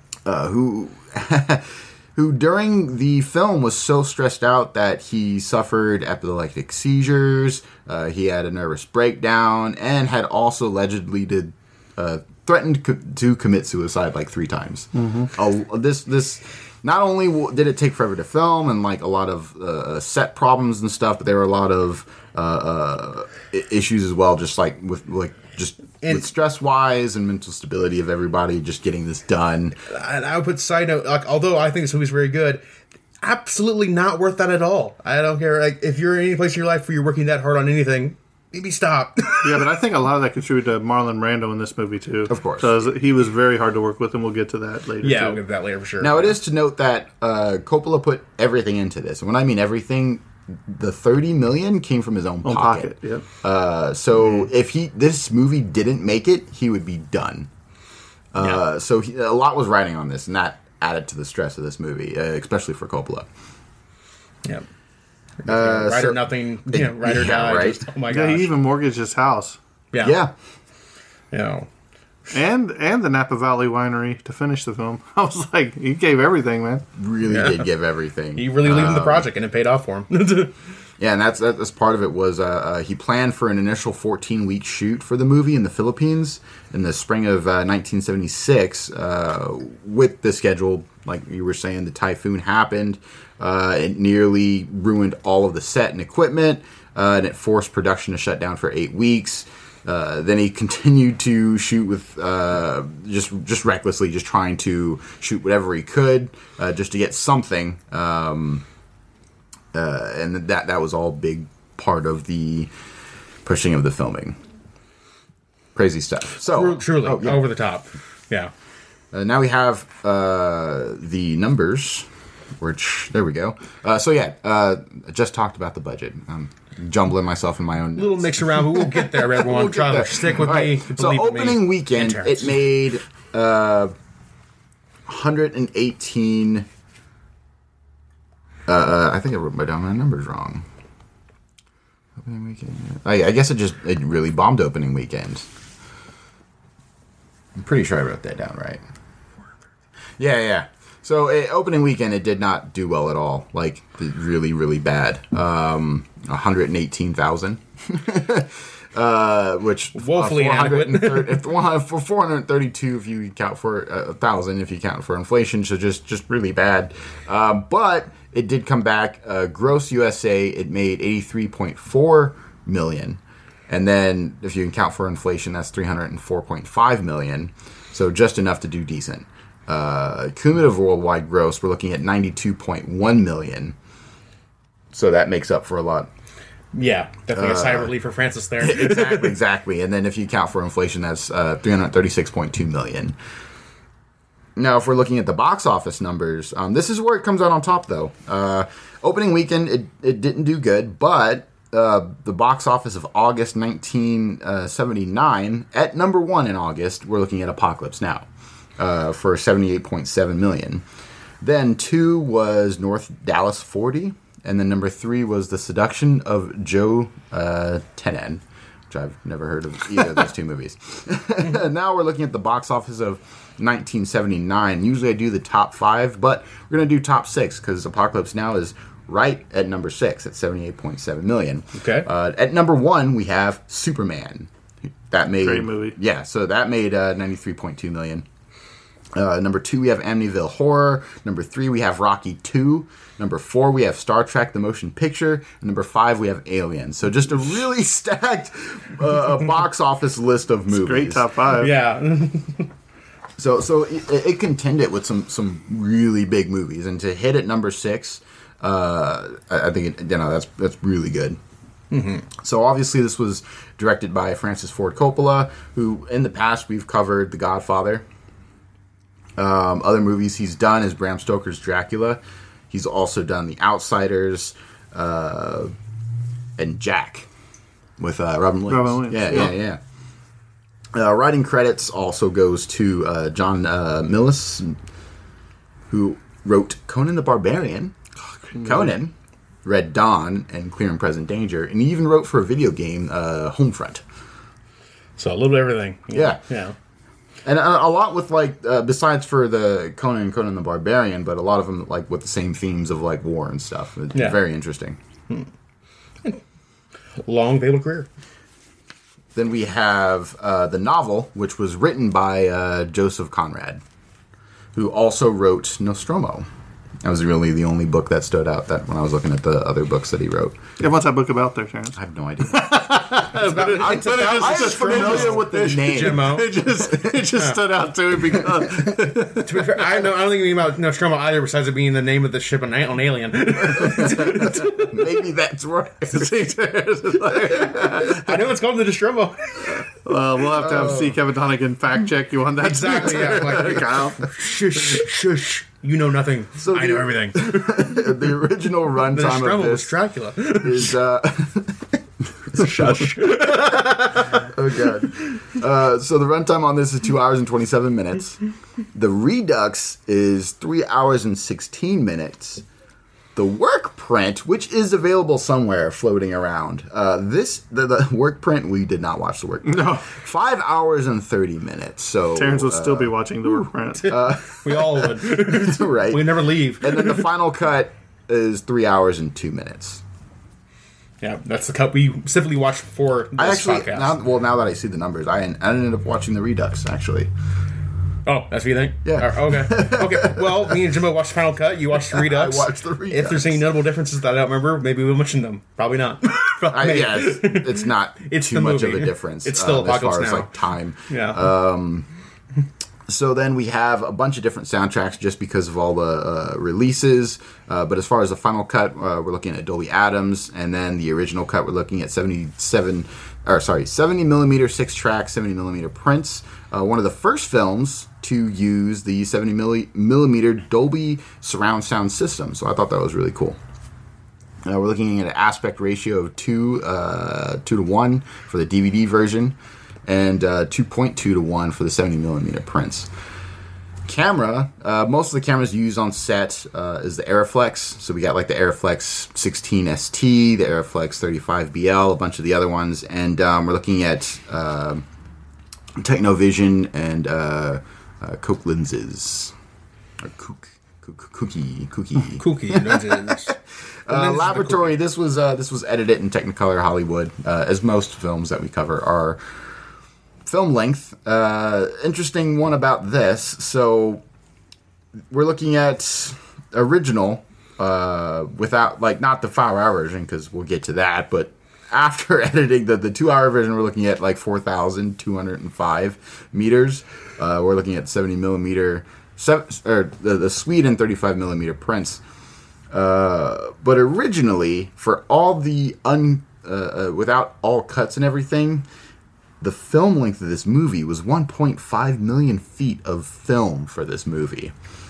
uh, who. Who during the film was so stressed out that he suffered epileptic seizures, uh, he had a nervous breakdown, and had also allegedly did uh, threatened co- to commit suicide like three times. Uh, this this not only w- did it take forever to film and like a lot of uh, set problems and stuff, but there were a lot of uh, uh, issues as well, just like with like just And- with stress wise and mental stability of everybody just getting this done. And I would put side note, like, although I think this movie's very good, absolutely not worth that at all. I don't care. Like, if you're in any place in your life where you're working that hard on anything, maybe stop. Yeah, but I think a lot of that contributed to Marlon Brando in this movie too. Of course. because he was very hard to work with, and we'll get to that later. yeah, too. I'll get to that later for sure. Now it is to note that uh, Coppola put everything into this, and when I mean everything, the thirty million came from his own Own pocket. pocket, yep. Uh, so if he this movie didn't make it, he would be done. Uh, So he, a lot was riding on this, and that added to the stress of this movie, uh, especially for Coppola. Yeah. Uh, Ride so- or nothing, you know, ride or Yeah, die. right. Just, oh my Yeah, gosh. he even mortgaged his house yeah. yeah, You know, and and the Napa Valley Winery to finish the film. I was like, he gave everything, man. really Yeah. did give everything. he really believed in the Um, project and it paid off for him. Yeah, and that's that's part of it was uh, uh, he planned for an initial 14 week shoot for the movie in the Philippines in the spring of uh, 1976. Uh, with the schedule, like you were saying, the typhoon happened. Uh, it nearly ruined all of the set and equipment, uh, and it forced production to shut down for eight weeks. Uh, then he continued to shoot with uh, just just recklessly, just trying to shoot whatever he could, uh, just to get something. Um, uh, and that that was all big part of the pushing of the filming. Crazy stuff. So Truly, oh, yeah. over the top. Yeah. Uh, now we have uh, the numbers, which there we go. Uh, so yeah, uh, just talked about the budget. I'm jumbling myself in my own. A little mix around, but we'll get there, everyone. We'll Try to stick with All me. right, So in me. opening weekend, And it made uh, 118. Uh, uh, I think I wrote my down my numbers wrong. Opening weekend. I, I guess it just it really bombed opening weekend. I'm pretty sure I wrote that down right. Yeah, yeah. So uh, opening weekend, it did not do well at all. Like really, really bad. Um, 118,000. uh, which Woefully uh, inadequate. 430 if 100 for 432 if you count for a thousand if you count for inflation. So just just really bad. Um, but it did come back. Uh, gross USA, it made 83.4 million. And then if you can count for inflation, that's 304.5 million. So just enough to do decent. Uh, cumulative worldwide gross, we're looking at 92.1 million. So that makes up for a lot. Yeah, definitely a sigh of relief for Francis there. exactly, exactly. And then if you count for inflation, that's uh, 336.2 million. Now, if we're looking at the box office numbers, um, this is where it comes out on top, though. Uh, opening weekend, it, it didn't do good, but uh, the box office of August 1979, at number one in August, we're looking at Apocalypse Now uh, for 78.7 million. Then two was North Dallas 40, and then number three was The Seduction of Joe uh, Tynan, which I've never heard of either of those two movies. now we're looking at the box office of 1979. Usually I do the top five, but we're going to do top six because Apocalypse Now is right at number six at 78.7 million. Okay. Uh, at number one, we have Superman. That made Great movie. Yeah, so that made uh, 93.2 million. Uh, number two, we have Amityville Horror. Number three, we have Rocky Two. Number four, we have Star Trek: The Motion Picture. And number five, we have Alien. So just a really stacked uh, box office list of movies. Great top five. Yeah. So so it, it contended with some some really big movies, and to hit at number six, uh, I, I think it, you know that's that's really good. So obviously, this was directed by Francis Ford Coppola, who in the past we've covered The Godfather. Um, other movies he's done is Bram Stoker's Dracula. He's also done The Outsiders uh, and Jack with uh, Robin Williams. Robin Williams, Yeah, yeah. yeah, yeah. Uh, writing credits also goes to uh, John uh, Milius, who wrote Conan the Barbarian, Conan, Red Dawn, and Clear and Present Danger, and he even wrote for a video game, uh, Homefront. So a little bit of everything. Yeah. Yeah. And a, a lot with like, uh, besides for the Conan and Conan the Barbarian, but a lot of them like with the same themes of like war and stuff. It's Yeah. very interesting. Long fatal career. Then we have uh, the novel, which was written by uh, Joseph Conrad, who also wrote Nostromo. That was really the only book that stood out that when I was looking at the other books that he wrote. Yeah, what's that book about there, Terrence? I have no idea. It's about, it's I about am familiar with the name. Jimmo. It just it just stood out to me because To be fair, I, know, I don't think you mean about Nostromo either, besides it being the name of the ship on, on Alien. Maybe that's right. I know it's called the Nostromo. well, we'll have to have see Kevin Donegan fact check you on that. Exactly, yeah. Like, Kyle. shush, shush. You know nothing. So I know everything. the original The runtime Nostromo of was this Dracula. is uh, Shush. oh god. Uh, so the runtime on this is two hours and twenty seven minutes. The Redux is three hours and sixteen minutes. The work print, which is available somewhere floating around, uh, this the, the work print we did not watch the work. Print. No. five hours and thirty minutes. So Terrence will still be watching the work print. We all would. uh, right. We never leave. and then the final cut is three hours and two minutes. Yeah, that's the cut we specifically watched for this I actually podcast. now well now that I see the numbers, I, I ended up watching the Redux actually. oh, that's what you think? Yeah. Uh, okay. Okay. Well, me and Jimbo watched Final Cut. You watched the Redux. I watched the Redux. If there's any notable differences that I don't remember, maybe we'll mention them. Probably not. I, yeah, it's, it's not It's too much movie. of a difference. It's still um, as far Apocalypse as like time. Yeah. So then we have a bunch of different soundtracks just because of all the uh, releases. Uh, but as far as the final cut, uh, we're looking at Dolby Atmos, and then the original cut, we're looking at 77, or sorry, 70 millimeter six track, 70 millimeter prints. Uh, one of the first films to use the 70 milli- millimeter Dolby surround sound system. So I thought that was really cool. Uh, we're looking at an aspect ratio of two, uh, two to one for the DVD version, and uh, 2.2 to one for the 70 millimeter prints. Camera, uh, most of the cameras used on set uh, is the Arriflex. So we got like the Arriflex 16ST, the Arriflex 35BL, a bunch of the other ones, and um, we're looking at uh, Technovision and uh, uh, Coke lenses, or Cook, Cook, Cookie, Cookie. Lenses. Uh, laboratory. This was uh, this was edited in Technicolor Hollywood, uh, as most films that we cover are film length. Uh, interesting one about this. So we're looking at original uh, without like not the five hour version because we'll get to that, but. After editing the, the two hour version, we're looking at like 4,205 meters. Uh, we're looking at 70 millimeter, seven, or the, the Sweden 35 millimeter prints. Uh, but originally, for all the un uh, uh, without all cuts and everything, the film length of this movie was 1.5 million feet of film for this movie.